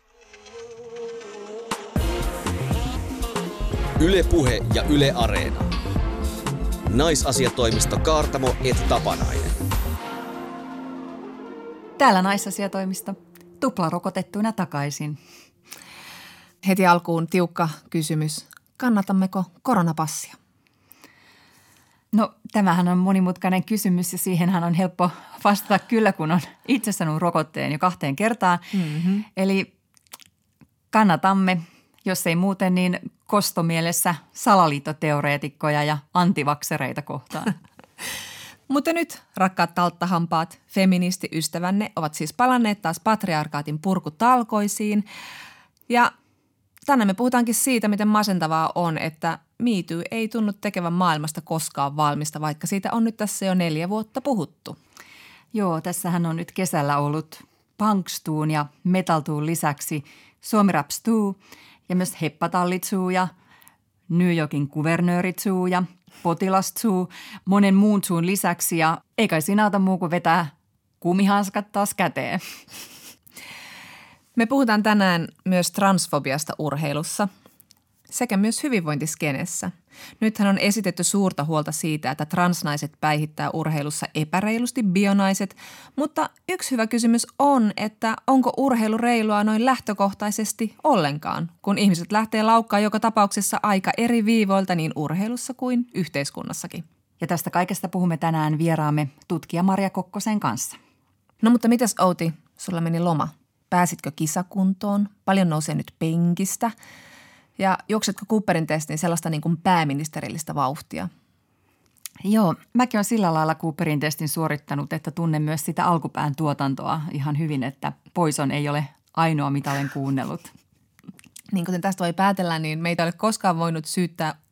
Ylepuhe ja Yle Areena. Naisasiatoimisto Kaartamo et Tapanainen. Täällä naisasiatoimisto. Tuplarokotettuina takaisin. Heti alkuun tiukka kysymys. Kannatammeko koronapassia? No tämähän on monimutkainen kysymys ja siihenhän on helppo vastata kyllä, kun on itse sanonut rokotteen jo kahteen kertaan. Mm-hmm. Eli kannatamme, jos ei muuten, niin kostomielessä salaliittoteoreetikkoja ja antivaksereita kohtaan. Mutta nyt, rakkaat talttahampaat, feministiystävänne ovat siis palanneet taas patriarkaatin purkutalkoisiin. Ja tänään me puhutaankin siitä, miten masentavaa on, että miity ei tunnu tekevän maailmasta koskaan valmista, vaikka siitä on nyt tässä jo neljä vuotta puhuttu. Joo, tässähän on nyt kesällä ollut Punkstuun ja Metaltuun lisäksi Suomi Rapstuu ja myös Heppatallitsuu ja New Yorkin kuvernööritsuu ja potilastsuu monen muun suun lisäksi ja ei kai siinä auta muu kuin vetää kumihanskat taas käteen. Me puhutaan tänään myös transfobiasta urheilussa sekä myös hyvinvointiskenessä. Nythän on esitetty suurta huolta siitä, että transnaiset päihittää urheilussa epäreilusti bionaiset, mutta yksi hyvä kysymys on, että onko urheilu reilua noin lähtökohtaisesti ollenkaan, kun ihmiset lähtee laukkaa joka tapauksessa aika eri viivoilta niin urheilussa kuin yhteiskunnassakin. Ja tästä kaikesta puhumme tänään vieraamme tutkija Maria Kokkosen kanssa. No mutta mitäs Outi, sulla meni loma? Pääsitkö kisakuntoon? Paljon nousee nyt penkistä. Ja juoksetko Cooperin testiin sellaista niin kuin pääministerillistä vauhtia? Joo, mäkin olen sillä lailla Cooperin testin suorittanut, että tunnen myös sitä alkupään tuotantoa ihan hyvin, että Poison ei ole ainoa, mitä olen kuunnellut. Niin kuten tästä voi päätellä, niin meitä ei ole koskaan voinut syyttää